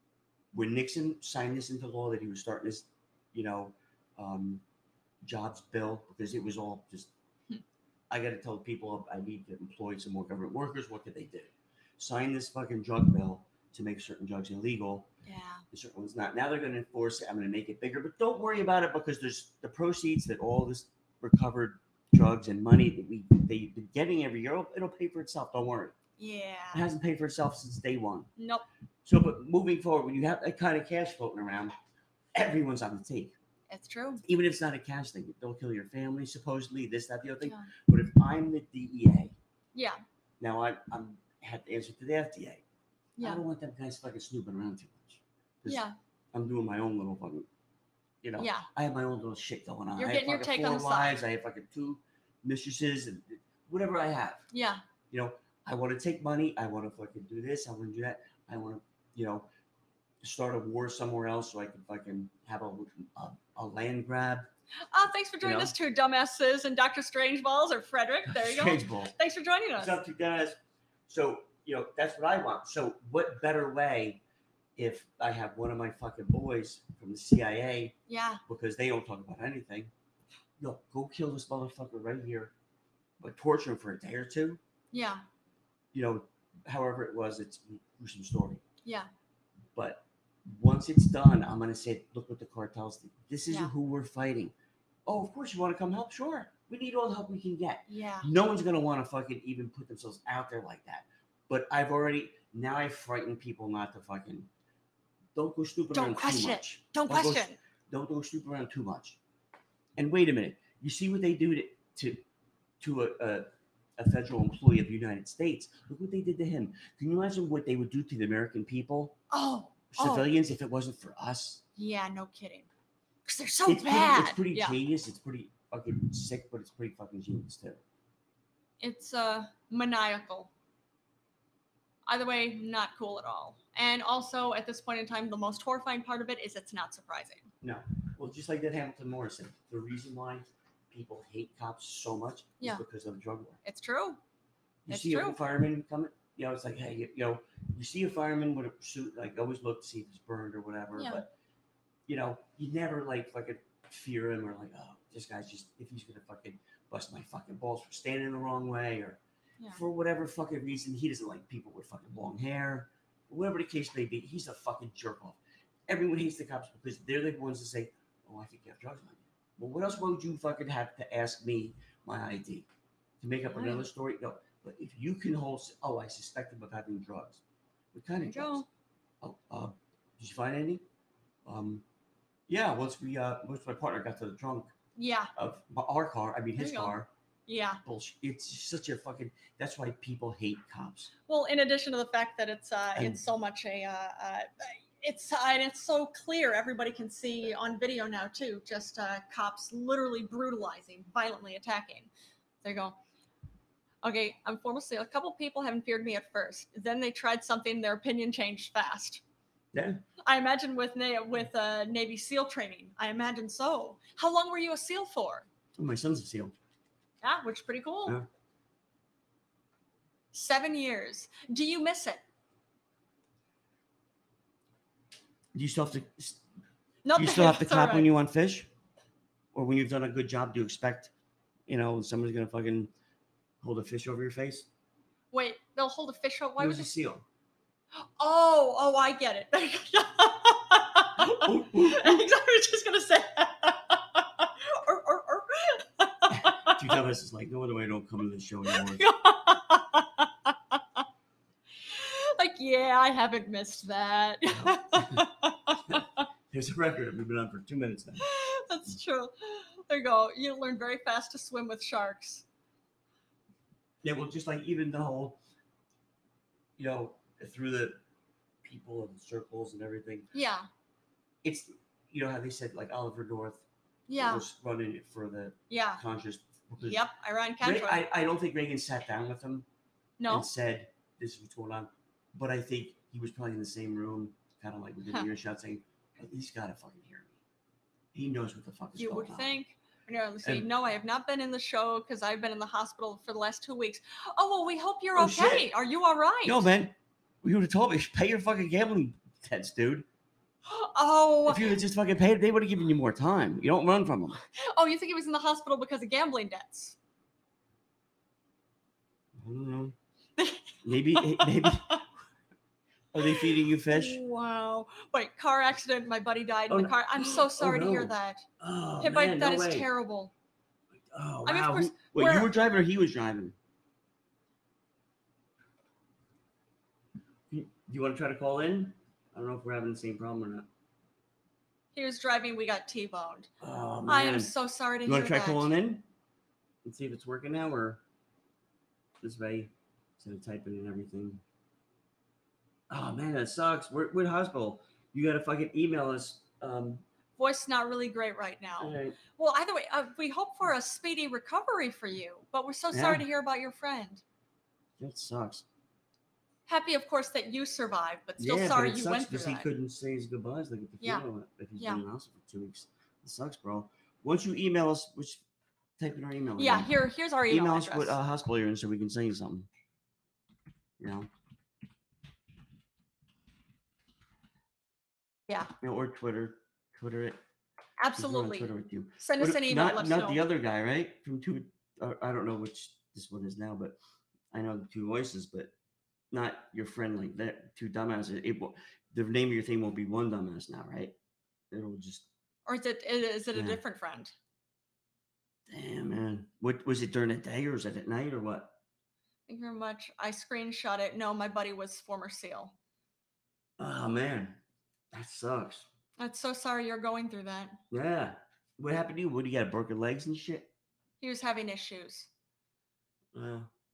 when Nixon signed this into law that he was starting this, you know, um, jobs bill because it was all just, Hmm. I got to tell people I need to employ some more government workers. What could they do? Sign this fucking drug bill to make certain drugs illegal Yeah. and certain ones not. Now they're going to enforce it. I'm going to make it bigger, but don't worry about it because there's the proceeds that all this recovered drugs and money that we they've been getting every year. It'll pay for itself. Don't worry. It Yeah. hasn't paid for itself since day one. Nope. So, but moving forward, when you have that kind of cash floating around, everyone's on the take. It's true. Even if it's not a cash thing, they'll kill your family, supposedly, this, that, the other thing. Yeah. But if I'm the DEA, Yeah. now I I'm, have to answer to the FDA. I Yeah. don't want them guys fucking snooping around too much. 'Cause Yeah. I'm doing my own little fucking, you know, Yeah. I have my own little shit going on. You're I getting your have fucking take on four the side. wives. I have fucking two mistresses and whatever I have. Yeah. you know, I want to take money. I want to fucking do this. I want to do that. I want to, you know, start a war somewhere else so I can fucking have a a, a land grab. Oh, thanks for joining know? us too, dumbasses and Dr. Strange Balls or Frederick. There you go. Strange ball. Thanks for joining us. What's up, you guys? So you know that's what I want. So what better way if I have one of my fucking boys from the CIA Yeah. because they don't talk about anything? Yo, go kill this motherfucker right here, but torture him for a day or two. Yeah. You know, however it was, it's a gruesome story. Yeah. But once it's done, I'm gonna say, look what the cartels did. This is Yeah. who we're fighting. Oh, of course you want to come help? Sure. We need all the help we can get. Yeah. No one's gonna want to fucking even put themselves out there like that. But I've already now I frighten people not to fucking don't go stupid Don't around question too it. much. Don't Well, those- question. Don't go stupid around too much. And wait a minute, you see what they do to to, to a, a a federal employee of the United States. Look what they did to him. Can you imagine what they would do to the American people? Oh. Oh. civilians if it wasn't for us. Yeah. No kidding. Because they're so it's pretty, bad. it's pretty yeah. genius. It's pretty fucking sick, but it's pretty fucking genius too. It's uh, maniacal. Either way, not cool at all. And also, at this point in time, the most horrifying part of it is it's not surprising. No. Well, just like that Hamilton Morrison, the reason why people hate cops so much Yeah. is because of the drug war. It's true. You It's see true. a fireman coming, you know, it's like, hey, you, you know, you see a fireman with a suit, like always look to see if it's burned or whatever, Yeah. but you know, you never like fucking fear him or like, oh, this guy's just if he's gonna fucking bust my fucking balls for standing the wrong way or Yeah. for whatever fucking reason, he doesn't like people with fucking long hair, whatever the case may be, he's a fucking jerk off. Everyone hates the cops because they're the ones that say, Oh, I think you have drugs on you. Well, what else would you fucking have to ask me my ID to make up Right. another story? No, but if you can hold, oh, I suspect him of having drugs. What kind of drugs? Joe. Oh, uh, did you find any? Um, yeah. Once we, uh, once my partner got to the trunk Yeah. of my, our car, I mean his There you go. car. Yeah. Bullshit. It's such a fucking. That's why people hate cops. Well, in addition to the fact that it's uh, And- it's so much a uh, uh, it's uh, and it's so clear everybody can see on video now too. Just uh, cops literally brutalizing, violently attacking. There you go. Okay, I'm formal. A couple people haven't feared me at first. Then they tried something. Their opinion changed fast. Yeah. I imagine with na- with uh, Navy SEAL training. I imagine so. How long were you a SEAL for? Oh, my son's a seal. Yeah, which is pretty cool. Yeah. Seven years. Do you miss it? Do you still have to? No, do you still have to it's all cop when right. you want fish, or when you've done a good job? Do you expect, you know, somebody's gonna fucking hold a fish over your face? Wait, they'll hold a fish hook. Why he would was they? a seal? Oh, oh, I get it. Oh, I was just gonna say. Or, or, or. Two Thomas is like, no wonder I don't come to the show anymore. like, yeah, I haven't missed that. There's a record. We've been on for two minutes now. That's true. There you go. You learn very fast to swim with sharks. Yeah, well, just like even the whole, you know, through the people and circles and everything. Yeah, It's you know how they said like Oliver North yeah, was running it for the yeah. conscious. because Yep, Iran Re- Contra. I, I don't think Reagan sat down with him no, and said this is what's going on, but I think he was probably in the same room, kind of like within Huh. earshot, saying he's got to fucking hear me. He knows what the fuck is you going would on. think. No, let's see, And- no, I have not been in the show because I've been in the hospital for the last two weeks. Oh well, we hope you're Oh, okay. shit. Are you all right? Yo, man, you would have told me pay your fucking gambling debts, dude. Oh, If you had just fucking paid, they would have given you more time. You don't run from them. oh, you think he was in the hospital because of gambling debts? I don't know. Maybe, eh, maybe. Are they feeding you fish? Wow. Wait, car accident. My buddy died in Oh, the no. car. I'm so Oh, sorry to hear no. that. Oh, Hey, man, Mike, that no is way. terrible. Oh, wow. I mean, of Who- course, Wait, you we're- were driving or he was driving? You you want to try to call in? I don't know if we're having the same problem or not. He was driving. We got T-boned. Oh, I am man. so sorry to You hear want to try that. calling in and see if it's working now, or this way instead of typing and everything? Oh man, that sucks. We're, we're in hospital. You gotta fucking email us. Um, Voice not really great right now. alright. Well, either way, uh, we hope for a speedy recovery for you. But we're so sorry Yeah. to hear about your friend. that sucks. Happy, of course, that you survived, but still yeah, sorry but it you sucks went through because he that. couldn't say his goodbyes like at the Yeah. funeral if he's Yeah. been in hospital for two weeks. It sucks, bro. Once you email us, which type in our email. Yeah, again. here, here's our email, email us address. what uh, hospital you're in so we can send you something. You know, yeah, You know, or Twitter, Twitter it. 'cause we're on absolutely. Twitter with you. Send us What- an email. Not, let us not know. the other guy, right? From two, uh, I don't know which this one is now, but I know the two voices, but not your friend like that. Two dumbasses. It will, the name of your thing won't be one dumbass now, right? It'll just Or is it is it a Yeah. different friend? damn man. What was it during the day or was it at night or what? Thank you very much. I screenshot it. No, my buddy was former SEAL. Oh man, that sucks. I'm so sorry you're going through that. Yeah. What happened to you? What do you got? Broken legs and shit. He was having issues. Uh,